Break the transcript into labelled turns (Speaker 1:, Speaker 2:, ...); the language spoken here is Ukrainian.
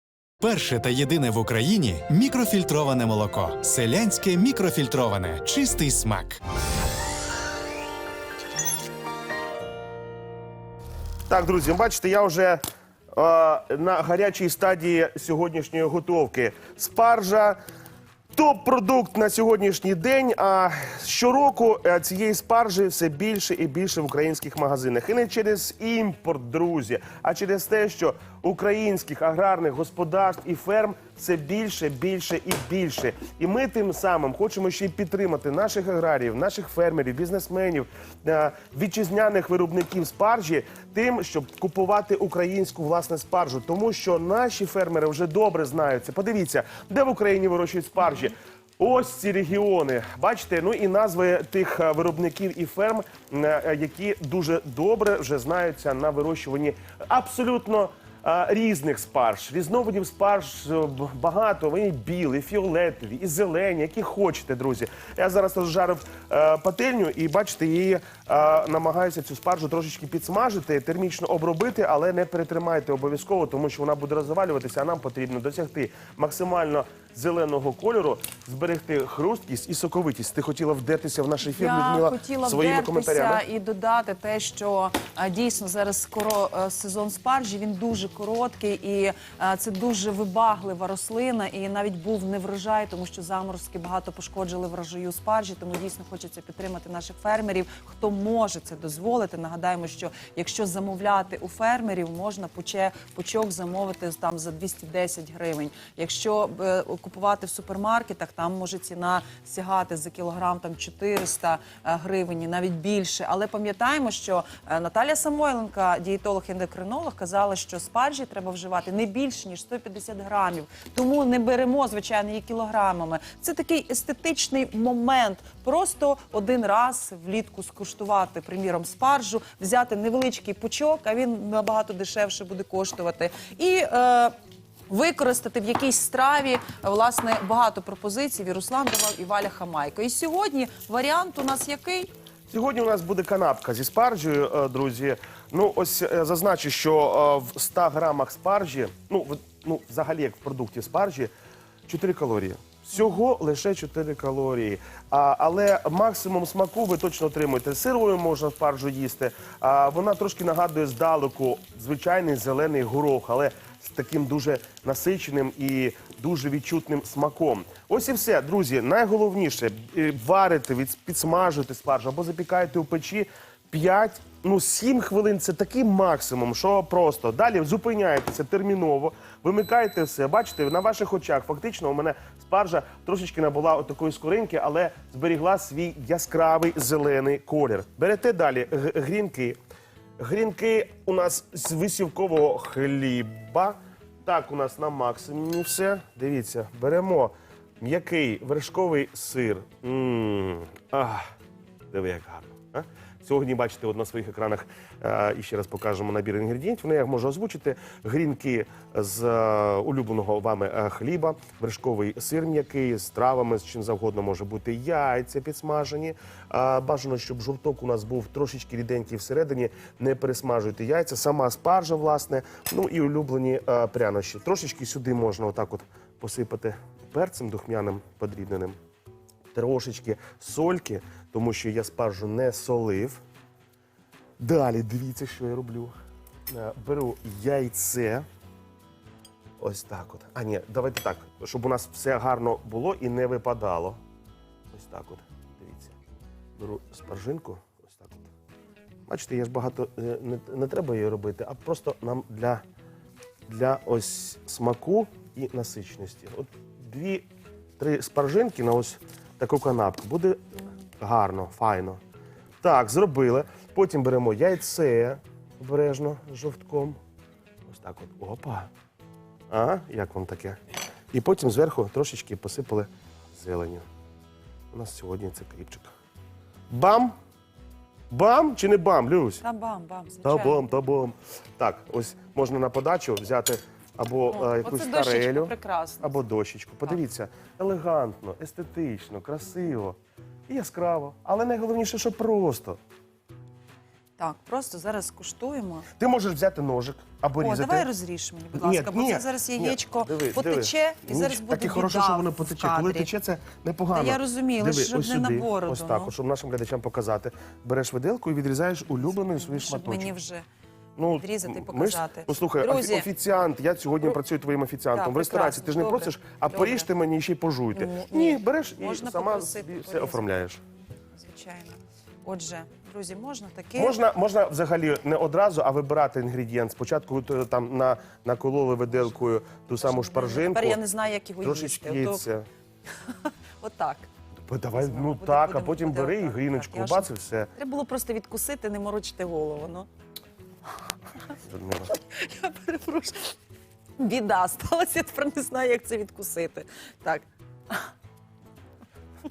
Speaker 1: Перше та єдине в Україні мікрофільтроване молоко. Селянське мікрофільтроване. Чистий смак.
Speaker 2: Так, друзі, бачите, я вже е, на гарячій стадії сьогоднішньої готовки. Спаржа. Топ-продукт на сьогоднішній день. А щороку е, цієї спаржі все більше і більше в українських магазинах. І не через імпорт, друзі, а через те, що українських аграрних господарств і ферм все більше, більше і більше. І ми тим самим хочемо ще й підтримати наших аграріїв, наших фермерів, бізнесменів, е, вітчизняних виробників спаржі, тим, щоб купувати українську власне спаржу, тому що наші фермери вже добре знають це. Подивіться, де в Україні вирощують спаржі. Ось ці регіони. Бачите, ну і назви тих е, виробників і ферм, е, які дуже добре вже знаються на вирощуванні абсолютно різних спарж. Різновидів спарж е, багато. Вони білі, фіолетові, і зелені, які хочете, друзі. Я зараз розжарив е, пательню і бачите, її е, намагаюся цю спаржу трошечки підсмажити, термічно обробити, але не перетримайте обов'язково, тому що вона буде розвалюватися. А нам потрібно досягти максимально зеленого кольору, зберегти хрусткість і соковитість. Ти хотіла вдертися в наш ефір,
Speaker 3: Я
Speaker 2: Людмила,
Speaker 3: хотіла
Speaker 2: своїми
Speaker 3: вдертися
Speaker 2: коментарями.
Speaker 3: і додати те, що а, дійсно зараз скоро е, сезон спаржі. Він дуже короткий і е, це дуже вибаглива рослина. І навіть був не врожай, тому що заморозки багато пошкоджили врожаю спаржі. Тому дійсно хочеться підтримати наших фермерів. Хто може це дозволити? Нагадаємо, що якщо замовляти у фермерів, можна пуче пучок замовити там за 210 гривень. Якщо е, купувати в супермаркетах, там може ціна сягати за кілограм там 400 е, гривень, навіть більше. Але пам'ятаємо, що е, Наталя Самойленка, дієтолог-ендокринолог, казала, що спаржі треба вживати не більше ніж 150 грамів. Тому не беремо звичайно її кілограмами. Це такий естетичний момент. Просто один раз влітку скуштувати, приміром, спаржу, взяти невеличкий пучок, а він набагато дешевше буде коштувати. І е, використати в якійсь страві. Власне, багато пропозицій і Руслан давав і Валя Хамайко. І сьогодні варіант у нас який?
Speaker 2: Сьогодні у нас буде канапка зі спаржею, е, друзі. Ну, ось е, зазначу, що е, в 100 грамах спаржі, ну, в- ну, взагалі, як в продукті спаржі, 4 калорії. Всього лише 4 калорії. А, але максимум смаку ви точно отримуєте. Сирою можна спаржу їсти. А, вона трошки нагадує здалеку звичайний зелений горох, але з таким дуже насиченим і дуже відчутним смаком. Ось і все, друзі. Найголовніше е, варите, від- підсмажуєте спаржу або запікаєте у печі 5, ну 7 хвилин це такий максимум, що просто. Далі зупиняєтеся терміново, вимикаєте все. Бачите, на ваших очах фактично у мене спаржа трошечки набула от такої скоринки, але зберігла свій яскравий зелений колір. Берете далі грінки. Грінки у нас з висівкового хліба. Так, у нас на максимумі все. Дивіться, беремо м'який вершковий сир. М, Ах, диви, як гарно. А? Сьогодні бачите от на своїх екранах е, і ще раз покажемо набір інгредієнтів. Ну, я їх можу озвучити. Грінки з е, улюбленого вами е, хліба, вершковий сир м'який з травами, з чим завгодно може бути яйця підсмажені. Бажано, щоб жовток у нас був трошечки ріденький всередині. Не пересмажуйте яйця, сама спаржа, власне. Ну і улюблені прянощі. Трошечки сюди можна отак от посипати перцем духмяним подрібненим трошечки сольки, тому що я спаржу не солив. Далі дивіться, що я роблю. Е, Беру яйце. Ось так от. А ні, давайте так, щоб у нас все гарно було і не випадало. Ось так от. Дивіться. Беру спаржинку. Ось так от. Бачите, я ж багато е, не, не треба її робити, а просто нам для, для ось смаку і насичності. От дві-три спаржинки на ось таку канапку. Буде гарно, файно. Так, зробили. Потім беремо яйце обережно з жовтком. Ось так от. Опа. А, як вам таке? І потім зверху трошечки посипали зеленю. У нас сьогодні це кріпчик. Бам! Бам чи не бам, Люсь?
Speaker 3: Та бам, бам, звичайно.
Speaker 2: Та-бам, та-бам. Так, ось можна на подачу взяти або
Speaker 3: О,
Speaker 2: е, якусь
Speaker 3: оце
Speaker 2: тарелю, або дощечку. Подивіться, елегантно, естетично, красиво і яскраво. Але найголовніше, що просто.
Speaker 3: Так, просто зараз куштуємо.
Speaker 2: Ти можеш взяти ножик або
Speaker 3: О,
Speaker 2: різати.
Speaker 3: давай розріж мені, будь
Speaker 2: Ні,
Speaker 3: ласка, бо
Speaker 2: ні,
Speaker 3: це зараз
Speaker 2: ні.
Speaker 3: яєчко
Speaker 2: Диви,
Speaker 3: потече і зараз буде
Speaker 2: Так і хорошо,
Speaker 3: біда
Speaker 2: що воно
Speaker 3: в
Speaker 2: потече. Коли
Speaker 3: кадрі.
Speaker 2: тече, це непогано.
Speaker 3: Та я розумію, лише щоб
Speaker 2: ось
Speaker 3: не на
Speaker 2: сюди,
Speaker 3: бороду,
Speaker 2: Ось так,
Speaker 3: ну.
Speaker 2: щоб нашим глядачам показати. Береш виделку і відрізаєш улюблений свій
Speaker 3: Щоб
Speaker 2: шматочок.
Speaker 3: мені вже
Speaker 2: Ну,
Speaker 3: відрізати і показати.
Speaker 2: Послухай,
Speaker 3: Друзі.
Speaker 2: офі- офіціант, я сьогодні працюю твоїм офіціантом.
Speaker 3: Так,
Speaker 2: в ресторації ти ж не
Speaker 3: прекрасно,
Speaker 2: просиш,
Speaker 3: добре,
Speaker 2: а
Speaker 3: добре.
Speaker 2: поріжте мені і ще й пожуйте.
Speaker 3: Ні,
Speaker 2: Ні, береш і
Speaker 3: Можна
Speaker 2: сама
Speaker 3: попросити
Speaker 2: собі все
Speaker 3: порізати.
Speaker 2: оформляєш.
Speaker 3: звичайно. Отже, друзі, можна таке.
Speaker 2: Можна, можна взагалі не одразу, а вибирати інгредієнт. Спочатку е, там на, накололи виделкою ту саму шпаржинку,
Speaker 3: Тепер я не знаю, як його
Speaker 2: трошечки
Speaker 3: їсти. Ото-
Speaker 2: яйця.
Speaker 3: Отак.
Speaker 2: Бо Давай, ну
Speaker 3: буде-
Speaker 2: так, а потім
Speaker 3: буде
Speaker 2: бери і
Speaker 3: отак,
Speaker 2: гріночку,
Speaker 3: так. Я
Speaker 2: бац і все.
Speaker 3: Треба було просто відкусити, не морочити голову. Ну.
Speaker 2: Людмила.
Speaker 3: Я перепрошую. Біда сталася, я тепер не знаю, як це відкусити. Так.